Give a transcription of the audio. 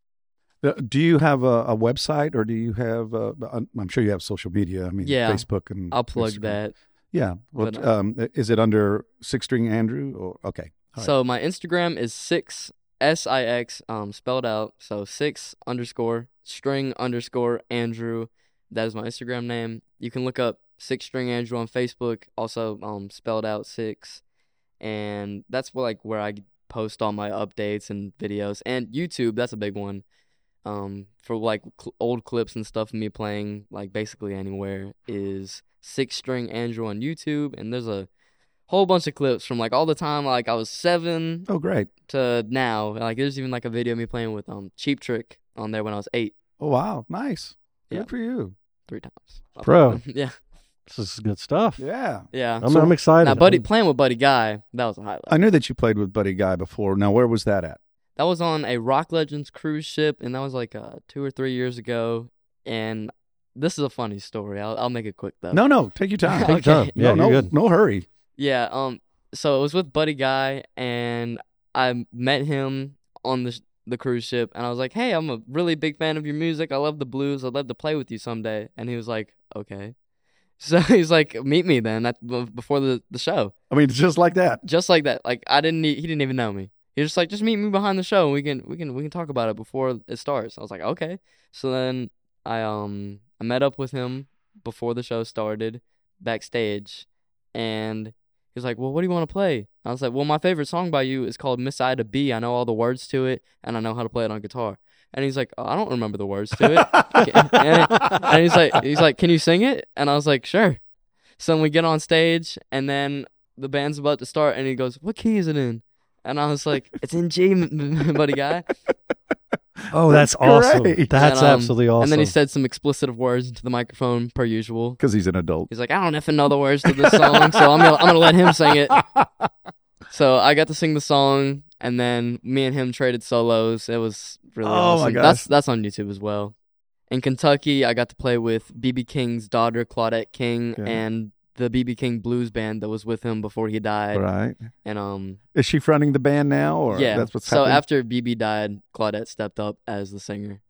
Uh, Do you have a, a website or do you have? i am I'm sure you have social media. I mean, Yeah. Facebook and I'll plug Instagram. that. Yeah. Well, But, uh, um, is it under Six String Andrew? Or okay. All right. So my Instagram is six S I X um spelled out. So six underscore string underscore Andrew. That is my Instagram name. You can look up six string Andrew on Facebook, also um spelled out six. And that's where like where I post all my updates and videos. And YouTube, that's a big one. Um, for like cl- old clips and stuff of me playing like basically anywhere is six string Andrew on YouTube, and there's a whole bunch of clips from like all the time like I was seven Oh, great. to now. Like there's even like a video of me playing with um Cheap Trick on there when I was eight Oh, wow. Nice. Good Yeah. for you. three times. Bro. yeah, This is good stuff. Yeah. yeah. I'm, So- I'm excited. now, buddy I'm- playing with Buddy Guy, that was a highlight. I knew that you played with Buddy Guy before. Now, where was that at? that was on a Rock Legends cruise ship, and that was like uh, two or three years ago. And this is a funny story. I'll, I'll make it quick though. No, no. Take your time. Take your time. Yeah, no, you're no, good. no hurry. Yeah. Um. So it was with Buddy Guy, and I met him on the sh- the cruise ship, and I was like, "Hey, I'm a really big fan of your music. I love the blues. I'd love to play with you someday." And he was like, "Okay." So he's like, "Meet me then at b- before the the show." I mean, just like that. Just like that. Like I didn't. e- He didn't even know me. He was just like, "Just meet me behind the show. And we can we can we can talk about it before it starts." I was like, "Okay." So then I um I met up with him before the show started backstage, and he was like, "Well, what do you want to play?" And I was like, "Well, my favorite song by you is called Miss Ida B. I know all the words to it, and I know how to play it on guitar." And he's like, oh, "I don't remember the words to it." and, and he's like, "He's like, can you sing it?" And I was like, "Sure." So then we get on stage, and then the band's about to start, and he goes, "What key is it in?" And I was like, "It's in G, m- m- buddy guy." Oh, that's, That's awesome. great. That's And, um, absolutely awesome. And then he said some explicit words into the microphone per usual. Because he's an adult. He's like, I don't effing know the words to this song, so I'm gonna, I'm gonna let him sing it. So I got to sing the song, and then me and him traded solos. It was really Oh my awesome. gosh. That's that's on YouTube as well. In Kentucky, I got to play with BB King's daughter Claudette King Yeah. and the BB King blues band that was with him before he died. Right. And um, Is she fronting the band now? Or yeah. that's what's so happening? after BB died, Claudette stepped up as the singer.